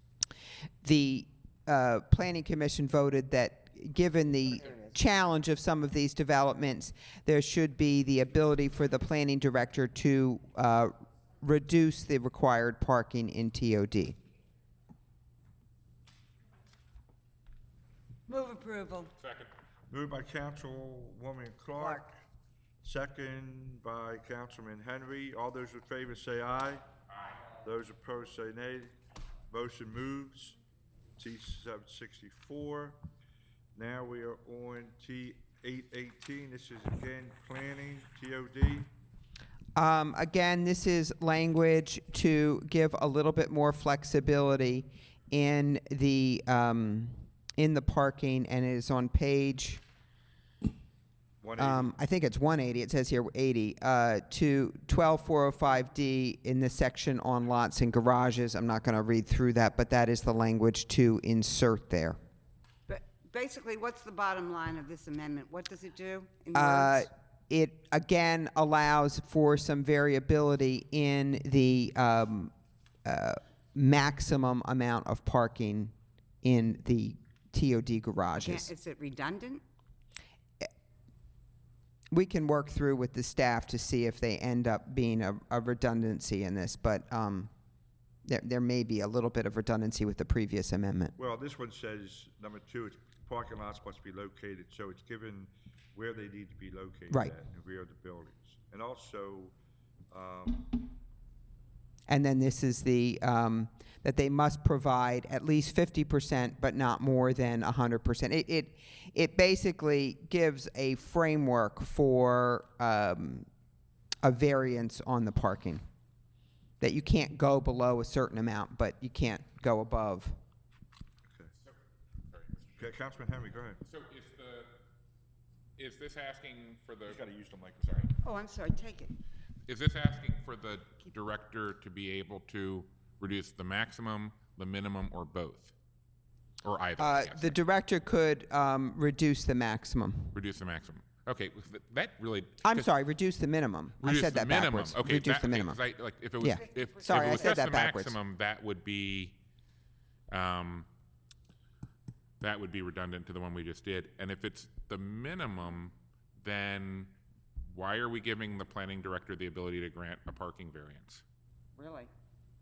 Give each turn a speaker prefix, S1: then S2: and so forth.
S1: the uh, Planning Commission voted that, given the challenge of some of these developments, there should be the ability for the planning director to uh, reduce the required parking in TOD.
S2: Move approval.
S3: Second,
S4: Moved by Councilwoman Clark,
S2: Clark.
S4: second by Councilman Henry. All those in favor say aye. Aye. Those opposed say nay. Motion moves. T seven sixty-four. Now we are on T eight eighteen. This is again planning, TOD.
S1: Um, again, this is language to give a little bit more flexibility in the um, in the parking, and it is on page.
S4: One eighty.
S1: Um, I think it's 180. It says here 80 uh, to 12405D in the section on lots and garages. I'm not going to read through that, but that is the language to insert there.
S2: But basically, what's the bottom line of this amendment? What does it do in
S1: Uh,
S2: words?
S1: It, again, allows for some variability in the um, uh, maximum amount of parking in the TOD
S2: Can't-
S1: garages.
S2: Is it redundant?
S1: We can work through with the staff to see if they end up being a a redundancy in this, but um, there there may be a little bit of redundancy with the previous amendment.
S4: Well, this one says, number two, it's parking lots must be located, so it's given where they need to be located
S1: Right.
S4: at, in the rear of the buildings. And also, um,
S1: And then this is the, um, that they must provide at least fifty percent, but not more than hundred percent. It, it, it basically gives a framework for, um, a variance on the parking. That you can't go below a certain amount, but you can't go above.
S4: okay, Councilman Henry, go ahead.
S3: so is the, is this asking for the?
S4: use the mic.
S3: Sorry.
S2: Oh, I'm sorry, take it.
S3: Is this asking for the director to be able to reduce the maximum, the minimum, or both? Or either, I
S1: Uh,
S3: guess.
S1: the director could, um, reduce the maximum.
S3: Reduce the maximum. Okay, with th- that really.
S1: I'm
S3: 'cause
S1: sorry, reduce the minimum. I
S3: reduce
S1: said
S3: the
S1: that
S3: minimum.
S1: backwards.
S3: Okay,
S1: Reduce
S3: that-
S1: the
S3: okay,
S1: minimum.
S3: 'cause I- Like, if it was,
S1: Yeah.
S3: if- if it
S1: Sorry, I
S3: was
S1: said
S3: just
S1: that
S3: the
S1: backwards.
S3: maximum, that would be, um, that would be redundant to the one we just did. And if it's the minimum, then why are we giving the planning director the ability to grant a parking variance?
S2: Really?